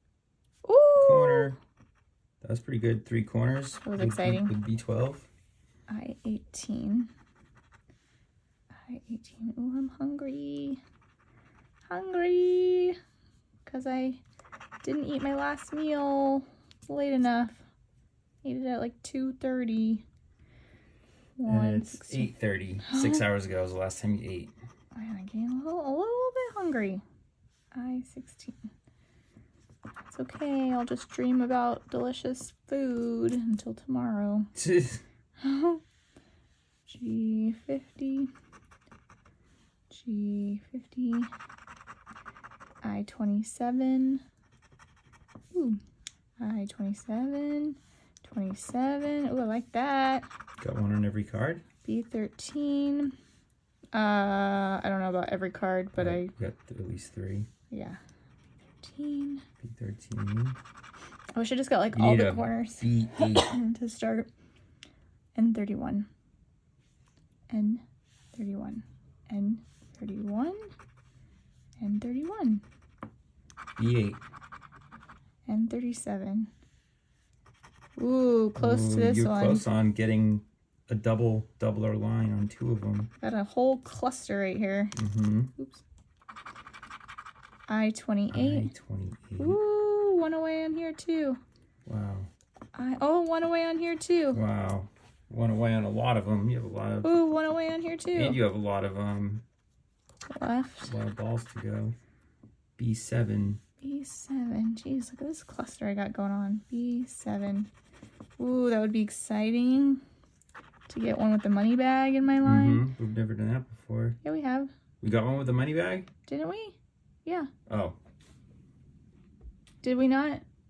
Ooh. corner. That was pretty good. Three corners. That was with- exciting. With B12. I 18. I 18. Oh, I'm hungry. Hungry. Because I didn't eat my last meal late enough. Ate it at like 2.30. And it's 8.30. Six hours ago was the last time you ate. I'm getting a little, a little bit hungry. I 16. It's okay. I'll just dream about delicious food until tomorrow. G50. G50. I27. Ooh. I27. 27. Oh, I like that. Got one on every card. B13. Uh, I don't know about every card, but I, got at least three. yeah. 13. B13. I wish I just got like You all the corners B8. to start. N31. N31. N31. N31. B8. N37. Ooh, close Ooh, to this You're one. close on getting a double doubler line on two of them. Got a whole cluster right here. Mm-hmm. Oops. I-28. I-28. Ooh, one away on here too. Wow. I oh, one away on here too. Wow. One away on a lot of them. You have a lot of, Ooh, one away on here too. and you have a lot of um, Left. a lot of balls to go. B7. B7. Jeez, look at this cluster I got going on. B7. Ooh, that would be exciting to get one with the money bag in my line. Mm-hmm. We've never done that before. Yeah, we have. We got one with the money bag. Didn't we? Yeah. Oh, Did we not?